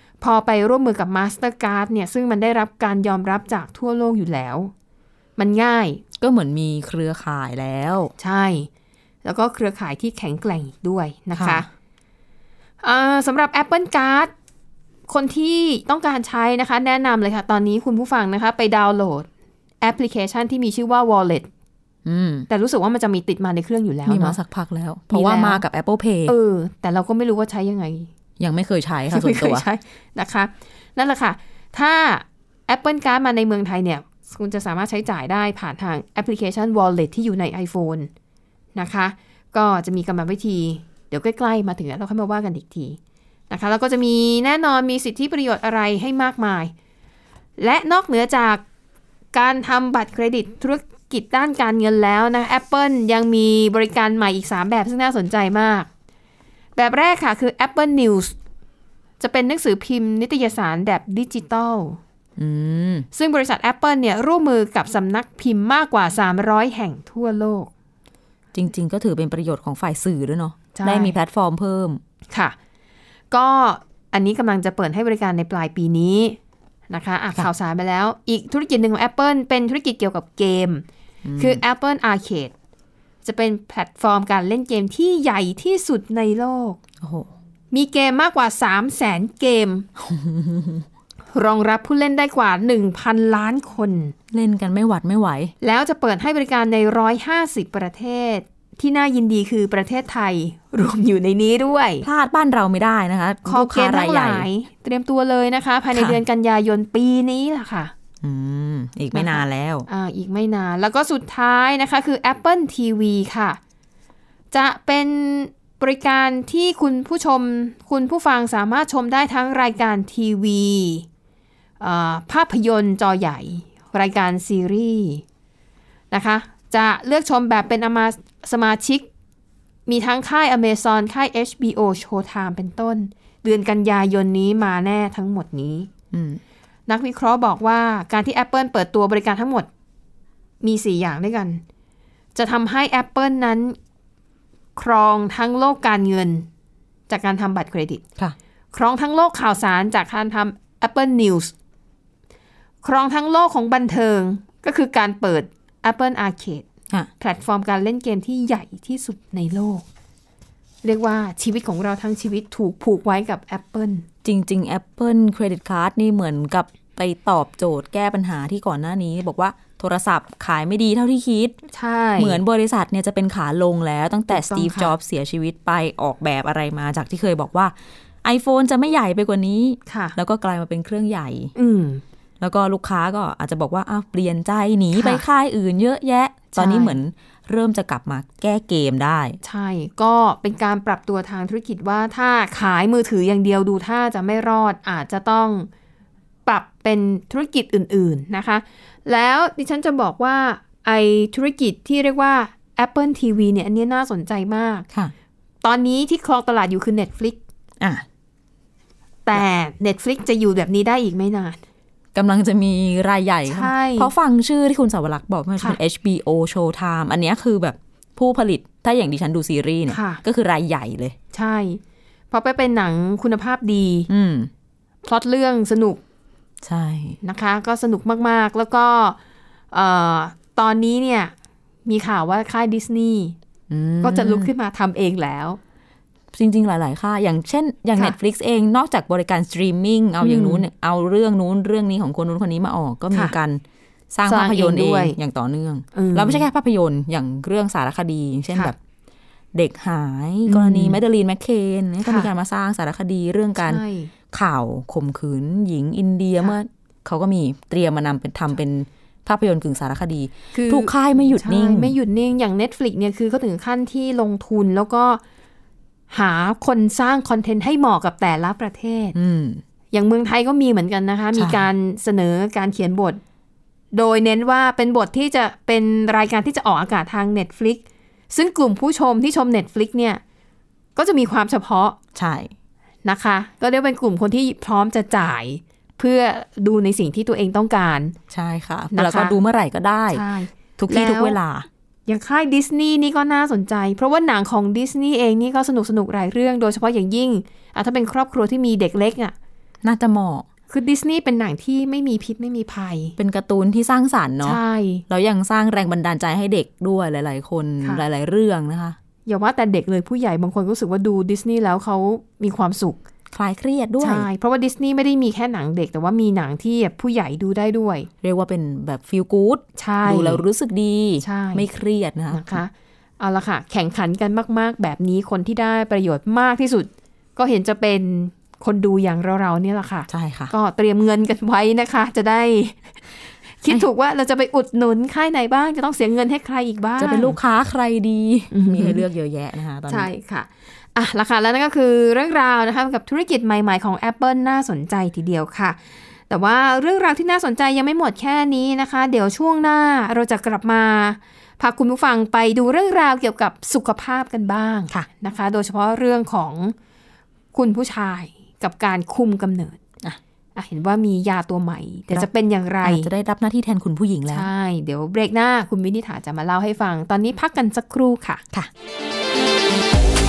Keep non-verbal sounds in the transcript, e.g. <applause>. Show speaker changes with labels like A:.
A: พอไปร่วมมือกับ Mastercard เนี่ยซึ่งมันได้รับการยอมรับจากทั่วโลกอยู่แล้ว มันง่าย
B: ก็เหมือนมีเครือข่ายแล้ว
A: ใช่ แล้วก็เครือข่ายที่แข็งแกร่งอีกด้วยนะคะ
B: ค่ะ
A: อ่าสำหรับ Apple Card คนที่ต้องการใช้นะคะ แนะนำเลยค่ะ ตอนนี้คุณผู้ฟังนะคะ ไปดาวน์โหลดแอปพลิเคชันที่มีชื่อว่า Wallet
B: อืม
A: แต่รู้สึกว่ามันจะมีติดมาในเครื่องอยู่แล้ว
B: มีมา
A: เนาะ
B: สักพักแล้ว เพราะว่า
A: แล้ว
B: มากับ Apple Pay
A: เออ แต่เราก็ไม่รู้ว่าใช้ยังไง
B: ยังไม่เคยใช้ค่ะ
A: ที่ไม่
B: ส่วน
A: เค
B: ตั
A: ยว ใช้นะคะ นั่นแหละค่ะ ถ้า Apple Card มาในเมืองไทยเนี่ย คุณจะสามารถใช้จ่ายได้ผ่านทางแอปพลิเคชัน Wallet ที่อยู่ใน iPhone นะคะ ก็จะมีกรรมวิธี เดี๋ยวใกล้ๆ มาถึงแล้วเราค่อยมาว่ากันอีกทีนะคะ แล้วก็จะมีแน่นอนมีสิทธิประโยชน์อะไรให้มากมาย และนอกเหนือจากการทำบัตรเครดิตธุรกิจด้านการเงินแล้วนะ Apple ยังมีบริการใหม่อีก 3 แบบซึ่งน่าสนใจมาก แบบแรกค่ะคือ Apple News จะเป็นหนังสือพิมพ์นิตยสารแบบดิจิตอล
B: อืม
A: ซึ่งบริษัท Apple เนี่ยร่วมมือกับสำนักพิมพ์มากกว่า 300 แห่งทั่วโลก
B: จริง ๆ ก็ถือเป็นประโยชน์ของฝ่ายสื่อด้วยเนาะ
A: ใช่
B: ได้มีแพลตฟอร์มเพิ่ม
A: ค่ะ ก็อันนี้กำลังจะเปิดให้บริการในปลายปีนี้นะคะอ่ะ
B: ค่ะ
A: ข่าวสารไปแล้ว อีกธุรกิจหนึ่งของ Apple เป็นธุรกิจเกี่ยวกับเกม คือ Apple Arcade จะเป็นแพลตฟอร์มการเล่นเกมที่ใหญ่ที่สุดในโลก
B: โอ้โห
A: มีเกมมากกว่า 3 0 0แสนเกม รองรับผู้เล่นได้กว่า 1,000 ล้านคน
B: เล่นกันไม่หวัดไม่ไหว
A: แล้วจะเปิดให้บริการใน 150 ประเทศ ที่น่ายินดีคือประเทศไทย <laughs> รวมอยู่ในนี้ด้วย
B: พลาดบ้านเราไม่ได้นะคะ
A: คอ
B: ลูก
A: เก
B: ค้าม รา
A: ทั้
B: ย
A: ง
B: ให
A: ห
B: ญ่
A: ลายเตรียมตัวเลยนะคะ ภายใน
B: ค่ะ
A: เดือนกันยายนปีนี้ล่ะค่ะ
B: อืม อีกไม่นานแล้ว
A: อ่าอีกไม่นาน แล้วก็สุดท้ายนะคะคือ Apple TV ค่ะ จะเป็นบริการที่คุณผู้ชม คุณผู้ฟังสามารถชมได้ทั้งรายการทีวีอ่าภาพยนตร์จอใหญ่ รายการซีรีส์นะคะ จะเลือกชมแบบเป็นอมาสมาชิก มีทั้งค่าย Amazon ค่าย HBO Showtime เป็นต้น เดือนกันยายนนี้มาแน่ทั้งหมดนี้
B: อืม
A: นักวิเคราะห์บอกว่าการที่ Apple เปิดตัวบริการทั้งหมดมี 4 อย่างด้วยกัน จะทำให้ Apple นั้น ครองทั้งโลกการเงิน จากการทำบัตรเครดิต
B: ค่ะ
A: ครองทั้งโลกข่าวสารจากการทำ Apple News ครองทั้งโลกของบันเทิงก็คือการเปิด Apple Arcade
B: ค่ะ
A: แพลตฟอร์มการเล่นเกมที่ใหญ่ที่สุดในโลก เรียกว่าชีวิตของเราทั้งชีวิตถูกผูกไว้กับ Apple
B: จริง ๆ Apple Credit Card นี่เหมือนกับไปตอบโจทย์แก้ปัญหาที่ก่อนหน้านี้ บอกว่าโทรศัพท์ขายไม่ดีเท่าที่คิด
A: ใช่
B: เหมือนบริษัทเนี่ยจะเป็นขาลงแล้วตั้งแต่
A: ถู
B: ส
A: กต้อง
B: ตีฟ
A: ค่ะ
B: จ็อบเสียชีวิตไปออกแบบอะไรมาจากที่เคยบอกว่า iPhone จะไม่ใหญ่ไปกว่านี้
A: ค่ะ
B: แล้วก็กลายมาเป็นเครื่องใหญ่
A: อืม
B: แล้วก็ลูกค้าก็อาจจะบอกว่าอ้าวเปลี่ยนใจหนี
A: ค่ะ
B: ไปค่ายอื่นเยอะแยะ ตอนนี้
A: ใช่
B: เหมือนเริ่มจะกลับมาแก้เกมได้
A: ใช่ ก็เป็นการปรับตัวทางธุรกิจว่าถ้าขายมือถืออย่างเดียวดูถ้าจะไม่รอดอาจจะต้องปรับเป็นธุรกิจอื่นๆนะคะ แล้วดิฉันจะบอกว่าไอธุรกิจที่เรียกว่า Apple TV เนี่ยอันเนี้ยน่าสนใจมาก
B: ค่ะ
A: ตอนนี้ที่ครองตลาดอยู่คือ Netflix
B: อ่ะ
A: แต่ Netflix จะอยู่แบบนี้ได้อีกไม่นาน
B: กำลังจะมีรายใหญ่เข้า
A: ใช่
B: มาเพราะฟังชื่อที่คุณสาวรักษ์บอกว่ามันเป็น
A: ค่ะ
B: HBO Showtime อันเนี้ยคือแบบผู้ผลิตถ้าอย่างดิฉันดูซีรีส์เนี่ย
A: ค่ะ
B: ก็คือรายใหญ่เลย
A: ใช่ เพราะไปเป็นหนังคุณภาพดี
B: อืม
A: พล็อตเรื่องสนุก
B: ใช่
A: นะคะก็สนุกมาก ๆ แล้วก็เอ่อตอนนี้เนี่ยมีข่าวว่าค่ายดิสนีย์
B: อืม
A: ก็จะลุกขึ้นมาทำเองแล้ว
B: จริง ๆ หลาย ๆ ค่ายอย่างเช่น อย่าง
A: ค่ะ
B: Netflix เองนอกจากบริการสตรีมมิ่งเอาอย่างนู้น เอาเรื่องนู้นเรื่องนี้ของคนนู้นคนนี้มาออก ก็มี
A: ค่ะ
B: การสร้าง
A: สร้าง
B: ภาพยนตร์
A: เอ
B: เอง
A: ด้วย
B: งอย่างต่อเนื่อง
A: เออ
B: เราไม่ใช่แค่ภาพยนตร์อย่างเรื่องสารคดีอย่างเช่น
A: ค่ะ
B: แบบ เด็กหาย
A: อืม
B: กรณีแมดเดลีนแมคเคนนี่ก็
A: ค่ะ
B: มีการมาสร้างสารคดีเรื่องการ
A: ใช่
B: ข่าวข่มขืนหญิงอินเดีย
A: ค่ะ
B: เมื่อเขาก็มีเตรียมมานำเป็นทำเป็นภาพยนตร์กึ่งสารคดี
A: คือ
B: ทุกค่ายไม่หยุดนิ่ง
A: ใช่ไม่หยุดนิ่งอย่าง Netflix เนี่ยคือเขาถึงขั้นที่ลงทุนแล้วก็ หาคนสร้างคอนเทนต์ให้เหมาะกับแต่ละประเทศ
B: อืม
A: อย่างเมืองไทยก็มีเหมือนกันนะคะ
B: ใช่
A: มีการเสนอการเขียนบท โดยเน้นว่าเป็นบทที่จะเป็นรายการที่จะออกอากาศทาง Netflix ซึ่งกลุ่มผู้ชมที่ชม Netflix เนี่ย ก็จะมีความเฉพาะ
B: ใช่
A: นะคะ ก็เรียกว่าเป็นกลุ่มคนที่พร้อมจะจ่าย เพื่อดูในสิ่งที่ตัวเองต้องการ
B: ใช่ค่ะ
A: นะคะ
B: แล้วก็ดูเมื่อไหร่ก็ได้
A: ใช่
B: ทุกที่
A: แล้ว
B: ทุกเวลา
A: อย่างค่ายดิสนีย์นี่ก็น่าสนใจ เพราะว่าหนังของดิสนีย์เองนี่ก็สนุกสนุกๆหลายเรื่อง โดยเฉพาะอย่างยิ่งอ่ะถ้าเป็นครอบครัวที่มีเด็กเล็กอ่ะ
B: น่าจะเหมาะ
A: คือดิสนีย์เป็นหนังที่ไม่มีพิษไม่มีภัย
B: เป็นการ์ตูนที่สร้างสรรค์เนาะ
A: ใช่
B: แล้วยังสร้างแรงบันดาลใจให้เด็กด้วยหลาย ๆ คน
A: ค่ะ
B: หลาย ๆ เรื่องนะคะ
A: อย่าว่าแต่เด็กเลยผู้ใหญ่บางคนก็รู้สึกว่าดูดิสนีย์แล้วเขามีความสุข
B: คลายเครียดด้วย
A: ใช่เพราะว่าดิสนีย์ไม่ได้มีแค่หนังเด็ก แต่ว่ามีหนังที่ผู้ใหญ่ดูได้ด้วย
B: เรียกว่าเป็นแบบฟีลกู๊ด
A: ใช่
B: ดูแล้วรู้สึกดี
A: ใช่
B: ไม่เครียดนะคะ
A: นะคะเอาละค่ะ แข่งขันกันมาก ๆ แบบนี้คนที่ได้ประโยชน์มากที่สุด ก็เห็นจะเป็นคนดูอย่างเราๆเนี่ยแหละค่ะ
B: ใช่ค่ะ
A: ก็เตรียมเงินกันไว้นะคะ จะได้ <laughs> คิดถูกว่าเราจะไปอุดหนุนค่ายไหนบ้าง จะต้องเสียเงินให้ใครอีกบ้าง
B: จะเป็นลูกค้าใครดี
A: อือหือ
B: มีให้เลือกเยอะแยะนะคะตอน
A: ใช่
B: นี้
A: ค่ะอ่ะละค่ะแล้วนั่นก็คือเรื่องราวนะคะกับธุรกิจใหม่ ๆ ของ Apple น่าสนใจทีเดียวค่ะ แต่ว่าเรื่องราวที่น่าสนใจยังไม่หมดแค่นี้นะคะ เดี๋ยวช่วงหน้าเราจะกลับมาพาคุณผู้ฟังไปดูเรื่องราวเกี่ยวกับสุขภาพกันบ้าง
B: ค่ะ
A: นะคะ โดยเฉพาะเรื่องของคุณผู้ชายกับการคุมกำเนิด
B: อ่ะ
A: อ่ะเห็นว่ามียาตัวใหม่ แต่จะเป็นอย่างไร
B: อาจจะได้รับหน้าที่แทนคุณผู้หญิงแล้ว
A: ใช่ เดี๋ยวเบรกหน้าคุณวินิษฐาจะมาเล่าให้ฟัง ตอนนี้พักกันสักครู่ค่ะ
B: ค่ะ